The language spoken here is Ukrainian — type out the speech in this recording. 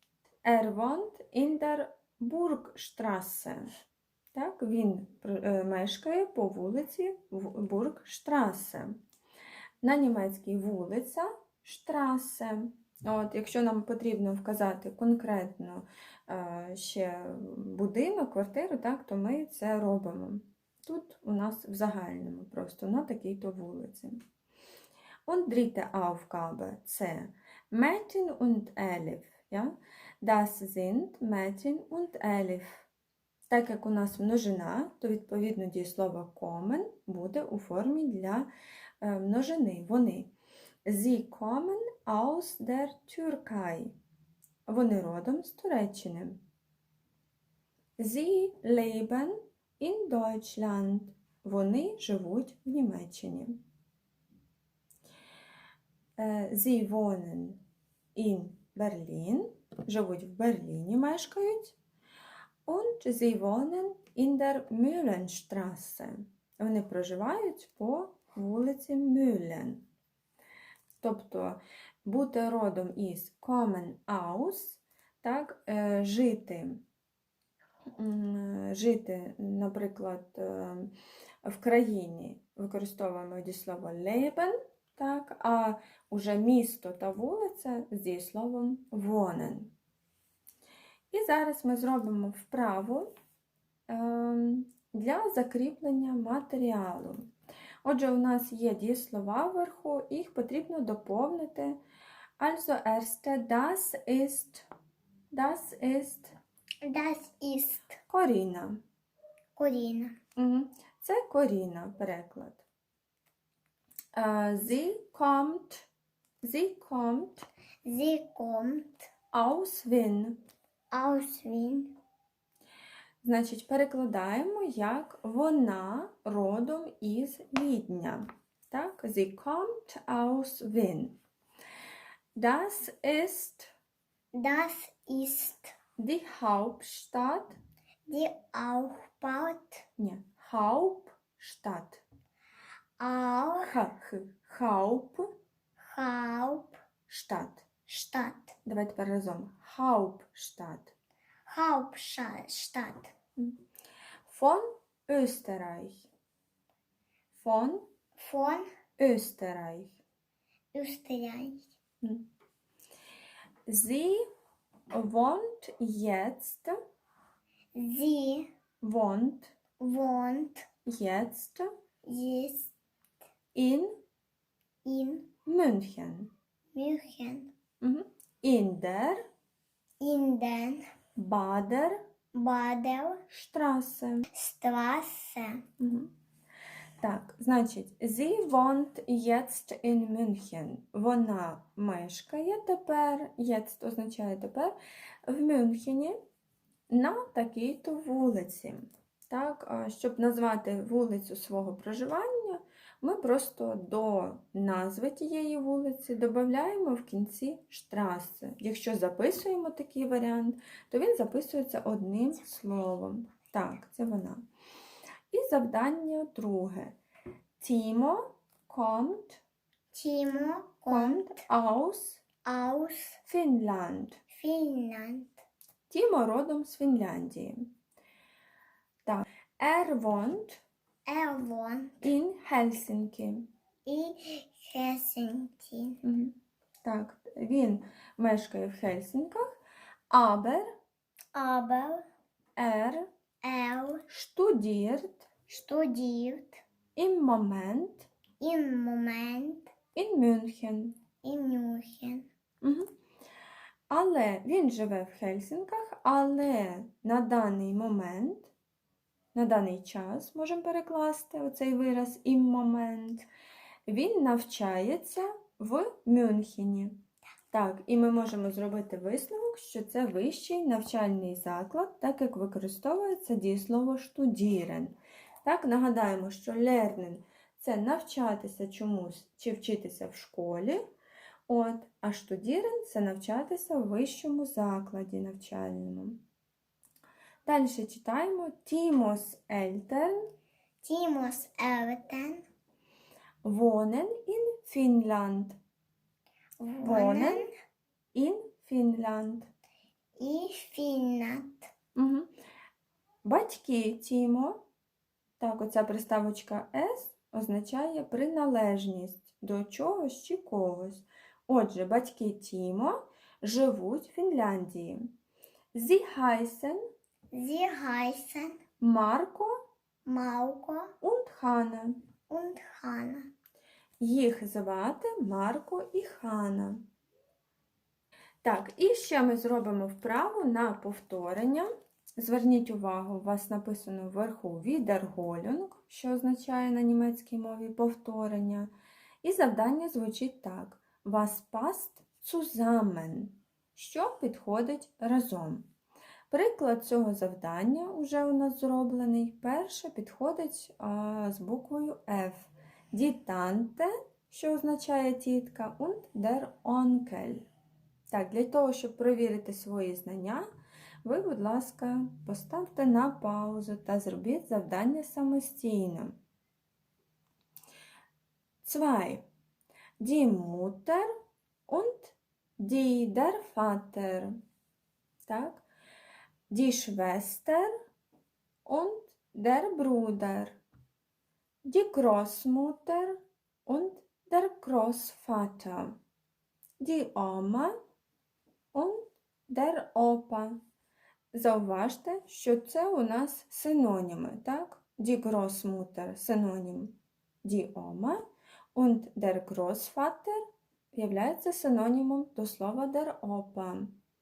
Er wohnt in der Burgstrasse. Так, він е, мешкає по вулиці Бургштрасе. На німецькій вулиця Штрасе. От, якщо нам потрібно вказати конкретно е, ще будинок, квартиру, так, то ми це робимо. Тут у нас в загальному просто на такій-то вулиці. Und dritte Aufgabe це Mädchen und Elif. Ja? Das sind Mädchen und Elif. Так як у нас множина, то відповідно дієслово kommen буде у формі для множини. Вони. Sie kommen aus der Türkei. Вони родом з Туреччини. Sie leben in Deutschland. Вони живуть в Німеччині. Е, Sie wohnen in Berlin. Живуть в Берліні, мешкають. Und sie wohnen in der Mühlenstraße. Вони проживають по вулиці Мюллен. Тобто бути родом із kommen aus, так, е, жити, жити, наприклад, е, в країні використовуємо дієслово leben, так, а уже місто та вулиця з дієсловом wohnen. І зараз ми зробимо вправу ем, для закріплення матеріалу. Отже, у нас є дієслова вверху, їх потрібно доповнити. Also erste, das ist, das ist Das ist Коріна. Коріна. Мгм. Це Коріна, переклад. Е, Sie kommt, sie kommt Sie kommt aus Wien. aus Wien. Значить, перекладаємо як вона родом із Відня. Так, sie kommt aus Wien. Das ist Das ist Die Hauptstadt. die Aufbaut. Ні, Hauptstadt. Auch Х, х. Hauptstadt. Hauptstadt. Давай тепер разом. Hauptstadt. Hauptstadt. Von Österreich. Von Von Österreich. Österreich. Sie wohnt jetzt, Sie wohnt wohnt jetzt jetzt in in München. München. Mhm. In der In den Bader Straße. Straße. Мгм. Так, значить, sie wohnt jetzt in München. Вона мешкає тепер, jetzt означає тепер, в Мюнхені на такій-то вулиці. Так, щоб назвати вулицю свого проживання, ми просто до назви тієї вулиці додаємо в кінці штраси. Якщо записуємо такий варіант, то він записується одним словом. Так, це вона. І завдання друге. Тімо kommt, Timo kommt aus aus Finnland. Finnland. Тімо родом з Фінляндії. Так. Er wohnt Er in Helsinki. in Helsinki. Мгм. Так, він мешкає в Хельсінках, aber Aber er er studiert studiert im Moment im Moment in München. in München. Мгм. Але він живе в Хельсінках, але на даний момент, на даний час, можемо перекласти оцей вираз «ім момент», він навчається в Мюнхені. Так, і ми можемо зробити висновок, що це вищий навчальний заклад, так як використовується дієслово штудірен. Так, нагадаємо, що lernen – це навчатися чомусь чи вчитися в школі. От, а штудірен це навчатися в вищому закладі навчальному. Далі читаємо Тімос Ельтерн Timos Eltern wohnen in Finnland. wohnen In Finnland. in Finnland. Угу. Батьки Тімо, так, оця приставочка S означає приналежність до чогось чи когось. Отже, батьки Тімо живуть в Фінляндії. Sie heißen Sie heißen Марко Mauko und Хана. und Hanna. Їх звати Марко і Хана. Так, і ще ми зробимо вправу на повторення. Зверніть увагу, у вас написано вверху Wiederholung, що означає на німецькій мові повторення. І завдання звучить так: Was passt zusammen, що підходить разом. Приклад цього завдання вже у нас зроблений. Перше підходить а, з буквою F. Tante, що означає тітка, und der Onkel. Так, для того, щоб перевірити свої знання, ви, будь ласка, поставте на паузу та зробіть завдання самостійно. 2. Die Mutter und die der Vater. Так. Die Schwester und der Bruder. Die Großmutter und der Großvater. Die Oma und der Opa. Зауважте, що це у нас синоніми, так? Die Großmutter – синонім die Oma und der Großvater являється синонімом до слова der Opa.